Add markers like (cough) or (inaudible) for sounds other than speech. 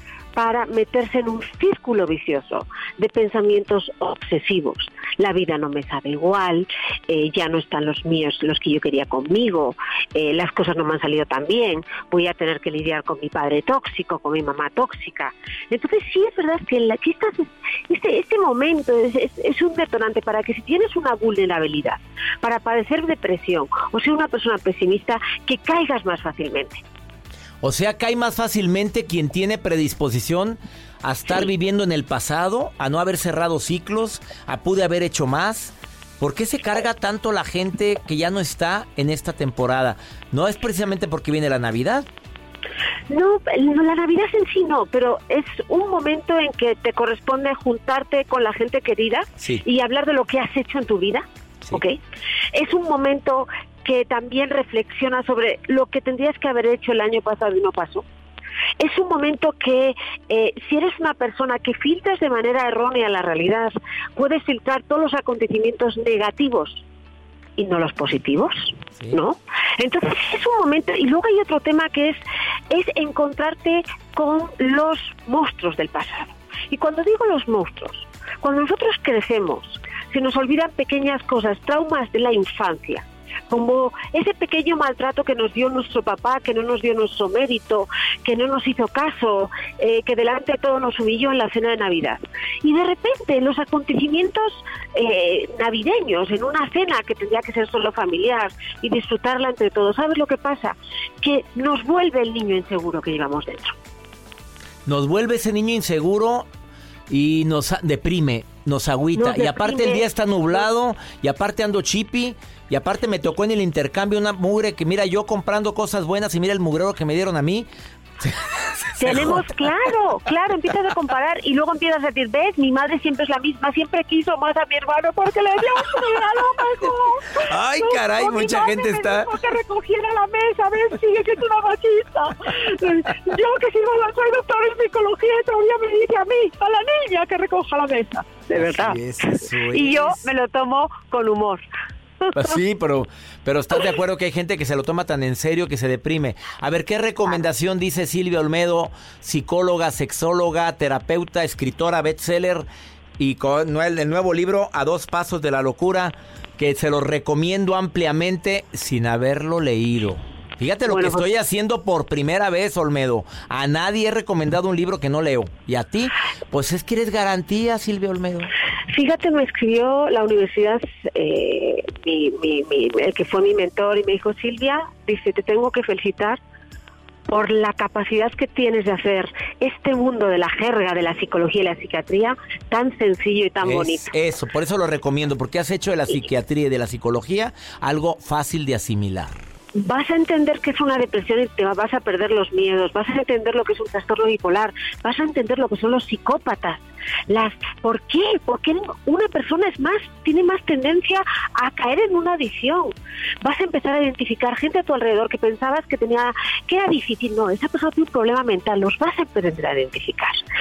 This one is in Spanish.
para meterse en un círculo vicioso de pensamientos obsesivos. La vida no me sabe igual, eh, ya no están los míos, los que yo quería conmigo, eh, las cosas no me han salido tan bien, voy a tener que lidiar con mi padre tóxico, con mi mamá tóxica. Entonces sí es verdad que, la, este, este momento es, es un detonante para que si tienes una vulnerabilidad, para padecer depresión o ser una persona pesimista, que caigas más fácilmente. O sea, cae más fácilmente quien tiene predisposición a estar viviendo en el pasado, a no haber cerrado ciclos, a pude haber hecho más. ¿Por qué se carga tanto la gente que ya no está en esta temporada? ¿No es precisamente porque viene la Navidad? No, la Navidad en sí no, pero es un momento en que te corresponde juntarte con la gente querida y hablar de lo que has hecho en tu vida. ¿ok? Es un momento que también reflexiona sobre lo que tendrías que haber hecho el año pasado y no pasó. Es un momento que eh, si eres una persona que filtras de manera errónea la realidad, puedes filtrar todos los acontecimientos negativos y no los positivos, ¿no? Entonces es un momento y luego hay otro tema que es es encontrarte con los monstruos del pasado. Y cuando digo los monstruos, cuando nosotros crecemos, se nos olvidan pequeñas cosas, traumas de la infancia como ese pequeño maltrato que nos dio nuestro papá, que no nos dio nuestro mérito, que no nos hizo caso, eh, que delante de todo nos humilló en la cena de Navidad. Y de repente los acontecimientos eh, navideños, en una cena que tendría que ser solo familiar y disfrutarla entre todos, ¿sabes lo que pasa? Que nos vuelve el niño inseguro que llevamos dentro. Nos vuelve ese niño inseguro y nos deprime, nos agüita. y aparte el día está nublado y aparte ando chippy y aparte me tocó en el intercambio una mugre que mira yo comprando cosas buenas y mira el mugrero que me dieron a mí. (laughs) Tenemos, claro, claro, empiezas a comparar y luego empiezas a decir, ves, mi madre siempre es la misma, siempre quiso más a mi hermano porque le dio un regalo mejor. Ay, caray, mucha gente está... que recogiera la mesa, ves, sigue siendo una machista. Yo que sigo, soy doctor en psicología todavía me dice a mí, a la niña que recoja la mesa, de verdad. y yo me lo tomo con humor. Pues sí, pero, pero estás de acuerdo que hay gente que se lo toma tan en serio que se deprime. A ver, ¿qué recomendación dice Silvia Olmedo, psicóloga, sexóloga, terapeuta, escritora, bestseller y con el nuevo libro A dos pasos de la locura, que se lo recomiendo ampliamente sin haberlo leído? Fíjate lo que estoy pues- haciendo por primera vez, Olmedo. A nadie he recomendado un libro que no leo. Y a ti, pues es que eres garantía, Silvia Olmedo. Fíjate, me escribió la universidad, eh, el que fue mi mentor, y me dijo, Silvia, dice, te tengo que felicitar por la capacidad que tienes de hacer este mundo de la jerga de la psicología y la psiquiatría tan sencillo y tan bonito. Eso, por eso lo recomiendo, porque has hecho de la psiquiatría y de la psicología algo fácil de asimilar vas a entender que es una depresión y te vas a perder los miedos, vas a entender lo que es un trastorno bipolar, vas a entender lo que son los psicópatas. Las, ¿Por qué? Porque una persona es más, tiene más tendencia a caer en una adicción. Vas a empezar a identificar gente a tu alrededor que pensabas que tenía, que era difícil. No, esa persona tiene un problema mental, los vas a aprender a identificar.